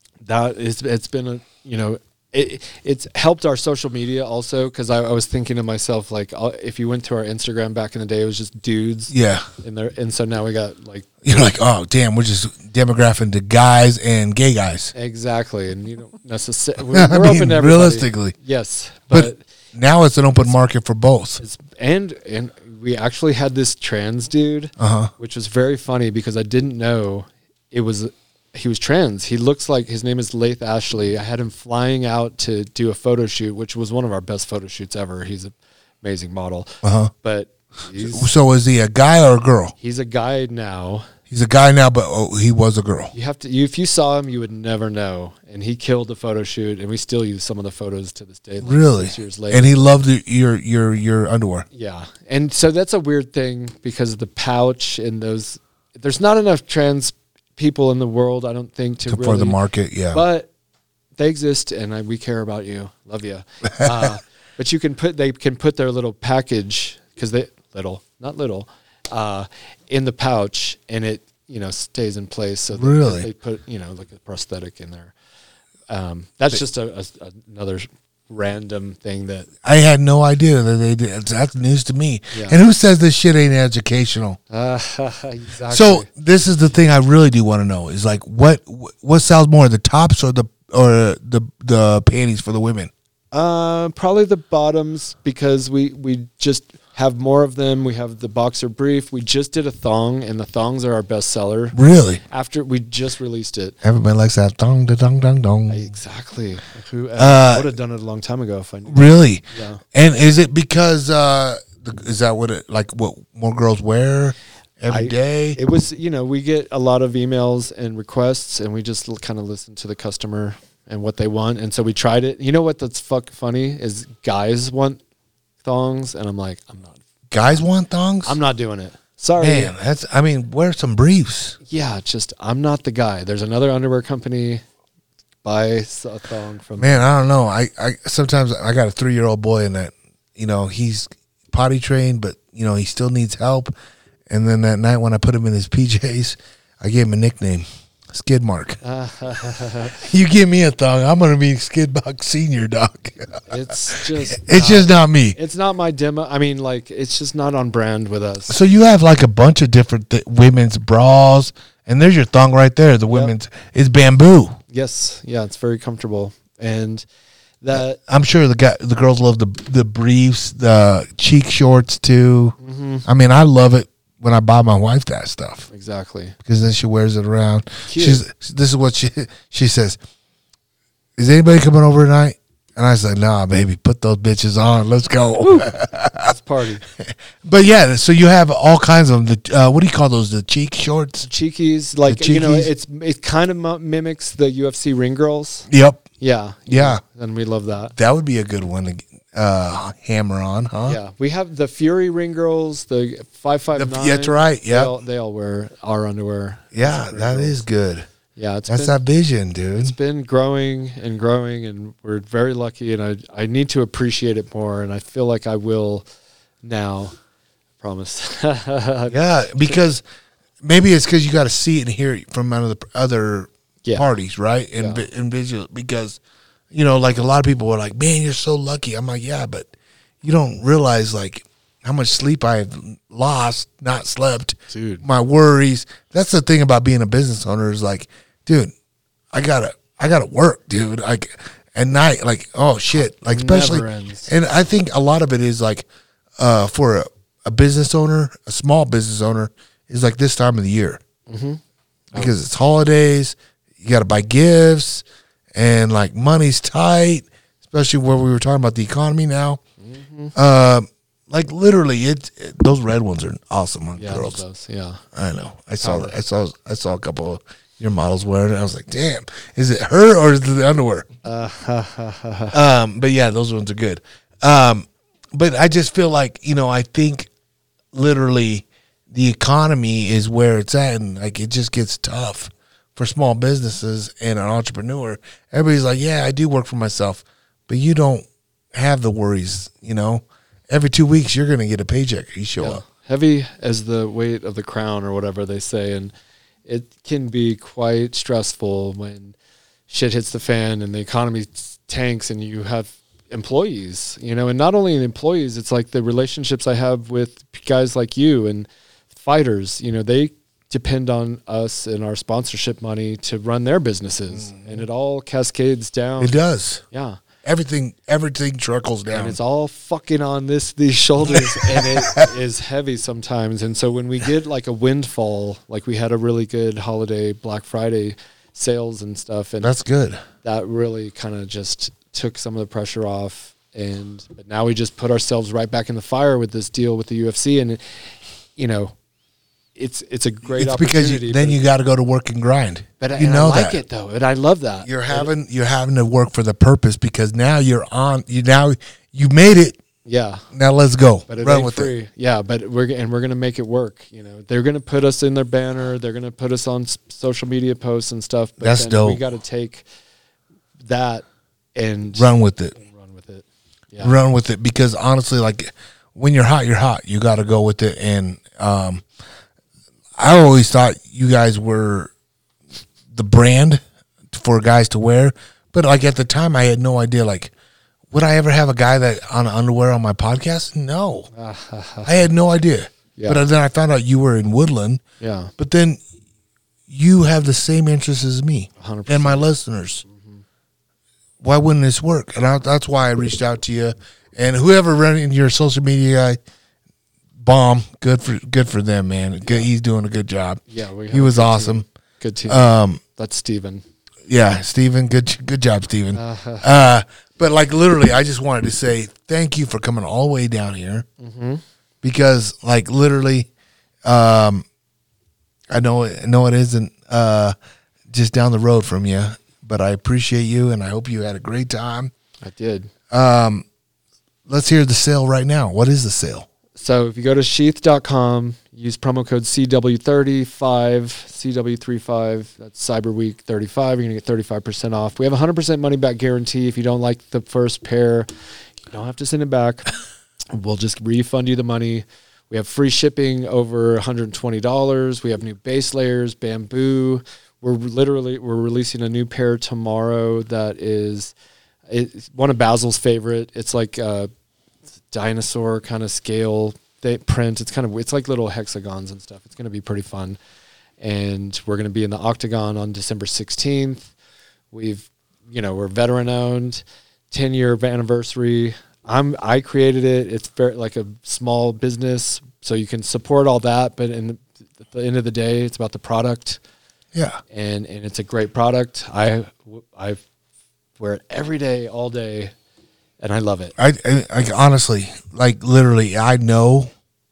That is. It's been a. You know. It, it's helped our social media also because I, I was thinking to myself like uh, if you went to our Instagram back in the day it was just dudes Yeah. and there and so now we got like You're like, oh damn, we're just demographing to guys and gay guys. exactly and you don't necessarily we're, we're mean, open to everybody. realistically. yes But, but now it's an open market for both. It's, and and we actually had this trans dude, Uh-huh. which was very funny because I didn't know it was he was trans. He looks like his name is Laith Ashley. I had him flying out to do a photo shoot, which was one of our best photo shoots ever. He's an amazing model, Uh huh. but So is he a guy or a girl? he's a guy now. He's a guy now, but oh, he was a girl. You have to you, if you saw him, you would never know. And he killed the photo shoot, and we still use some of the photos to this day. like Really? years later. And he loved your your your underwear. Yeah. And so that's a weird thing because of the pouch and those there's not enough trans people in the world. I don't think to To- really, for the market. Yeah. but they exist, and I, we care about you. Love you. Uh, but you can put they can put their little package because they little not little uh, in the pouch, and it you know stays in place. So they, Really? they put you know like a prosthetic in there. Um, that's just a, a, another random thing that I had no idea that they did. That's news to me. Yeah. And who says this shit ain't educational? uh, exactly. So this is the thing I really do want to know is like what what sells more, the tops or the or the the panties for the women? Uh, probably the bottoms because we we just have more of them. We have the boxer brief. We just did a thong, and the thongs are our best seller. Really? After we just released it. Everybody likes that thong, da dong dong dong. Exactly. Who uh, Uh, would have done it a long time ago if I knew. Really? Yeah. And is it because uh the, is that what it like what more girls wear every I- day? It was, you know, we get a lot of emails and requests, and we just kind of listen to the customer and what they want. And so we tried it. You know what? That's fuck funny is guys want thongs, and I'm like, I'm not, Guys want thongs? I'm not doing it. Sorry. Man, that's I mean, wear some briefs. Yeah, just I'm not the guy. There's another underwear company. Buy a thong from. Man, I don't know. I, I sometimes I got a three year old boy and that you know he's potty trained, but you know he still needs help. And then that night when I put him in his PJs, I gave him a nickname, Skid Mark. you give me a thong, I'm gonna be Skid Mark Senior, dog. It's just. it's not- just not me. It's not my demo. I mean, like, it's just not on brand with us. So you have like a bunch of different th- women's bras, and there's your thong right there. The women's is bamboo. Yes, yeah, it's very comfortable, and that I'm sure the guy, the girls love the the briefs, the cheek shorts too. Mm-hmm. I mean, I love it when I buy my wife that stuff exactly. because then she wears it around. Cute. She's this is what she she says. Is anybody coming over tonight? And I said, Nah, baby, put those bitches on. Let's go. Let's party. but yeah, so you have all kinds of them. The uh, what do you call those? The cheek shorts. Cheekies, like The you know, it's it kind of mimics the UFC ring girls. Yep, Yeah, Yeah. and we love that. that would be a good one to uh, hammer on, huh? Yeah, we have the Fury ring girls, the five five The- that's right, yeah. all, they all wear our underwear. Yeah, that girls. is good. Yeah, it's That's been, that vision, dude. it's been growing and growing, and we're very lucky. And I I need to appreciate it more, and I feel like I will now. Promise. Yeah, because maybe it's because you got to see it and hear it from other other Yeah. parties, right? And Yeah. and visual because you know, like a lot of people were like, "Man, you're so lucky." I'm like, "Yeah, but you don't realize like how much sleep I've lost, not slept, Dude. My worries. That's the thing about being a business owner is like, dude, I gotta, I gotta work, dude. Like at night, like, oh shit, like especially, and I think a lot of it is like, uh, for a, a business owner, a small business owner, is like this time of the year Mm-hmm. because it's holidays. You got to buy gifts, and like money's tight, especially where we were talking about the economy now. Mm-hmm. Um, like literally, it, it- those red ones are awesome on Yeah, girls. those. Yeah. I know. I saw that. I saw. I saw a couple of your models wearing it. I was like, damn, is it her or is it the underwear? um, but yeah, those ones are good. Um, but I just feel like you know, I think literally the economy is where it's at, and like it just gets tough for small businesses and an entrepreneur. Everybody's like, yeah, I do work for myself, but you don't have the worries. You know, every two weeks you're gonna get a paycheck. You show Yeah. up. Heavy as the weight of the crown or whatever they say. And it can be quite stressful when shit hits the fan and the economy tanks and you have employees, you know, and not only employees, it's like the relationships I have with guys like you and fighters, you know, they depend on us and our sponsorship money to run their businesses mm-hmm. and it all cascades down. It does. Yeah. Everything everything trickles down. and it's all fucking on this these shoulders and it is heavy sometimes and so when we get like a windfall like we had a really good holiday black friday sales and stuff and That's good. that really kind of just took some of the pressure off and but now we just put ourselves right back in the fire with this deal with the ufc and you know it's it's a great it's because you, then you got to go to work and grind. but I, you know I like that. it though and i love that You're having you're having to work for the purpose because now you're on. You now you made it. Yeah, Now let's go. but it Run with free. it. Yeah, but we're and we're gonna make it work. You know, they're gonna put us in their banner. They're gonna put us on s- social media posts and stuff. But That's then We got to take that and Run with it. run with it. Yeah. Run with it because honestly, like when you're hot, you're hot. You got to go with it. And um, I always thought you guys were the brand for guys to wear, but like at the time, I had no idea. Like, would I ever have a guy that on underwear on my podcast? No, I had no idea. Yeah. But then I found out you were in Woodland. Yeah. But then you have the same interests as me 100%. and my listeners. Mm-hmm. Why wouldn't this work? And I, that's why I reached out to you. And whoever running your social media guy, bomb. Good for good for them, man. Good, he's doing a good job. Yeah, we he was good team. awesome. Good team. Um, That's Steven. yeah, Steven, good good job, Steven. Uh, but like literally, I just wanted to say thank you for coming all the way down here because like literally, um, I know I know it isn't uh, just down the road from you, but I appreciate you and I hope you had a great time. I did. Let's hear the sale right now. What is the sale? So if you go to sheath.com, use promo code CW35, CW35, that's Cyber Week 35, you're going to get 35% off. We have a 100% money back guarantee. If you don't like the first pair, you don't have to send it back. We'll just refund you the money. We have free shipping over $120. We have new base layers, bamboo. We're literally we're releasing a new pair tomorrow that is it's one of Basil's favorite. It's like uh dinosaur kind of scale they print. It's kind of it's like little hexagons and stuff. It's going to be pretty fun. And we're going to be in the Octagon on December 16th. We've you know, we're veteran owned, 10 year anniversary. I'm I created it. It's very like a small business, so you can support all that, but in the, at the end of the day, it's about the product Yeah. and and it's a great product. I I wear it every day, all day, and I love it. I, I, I honestly, like literally, I know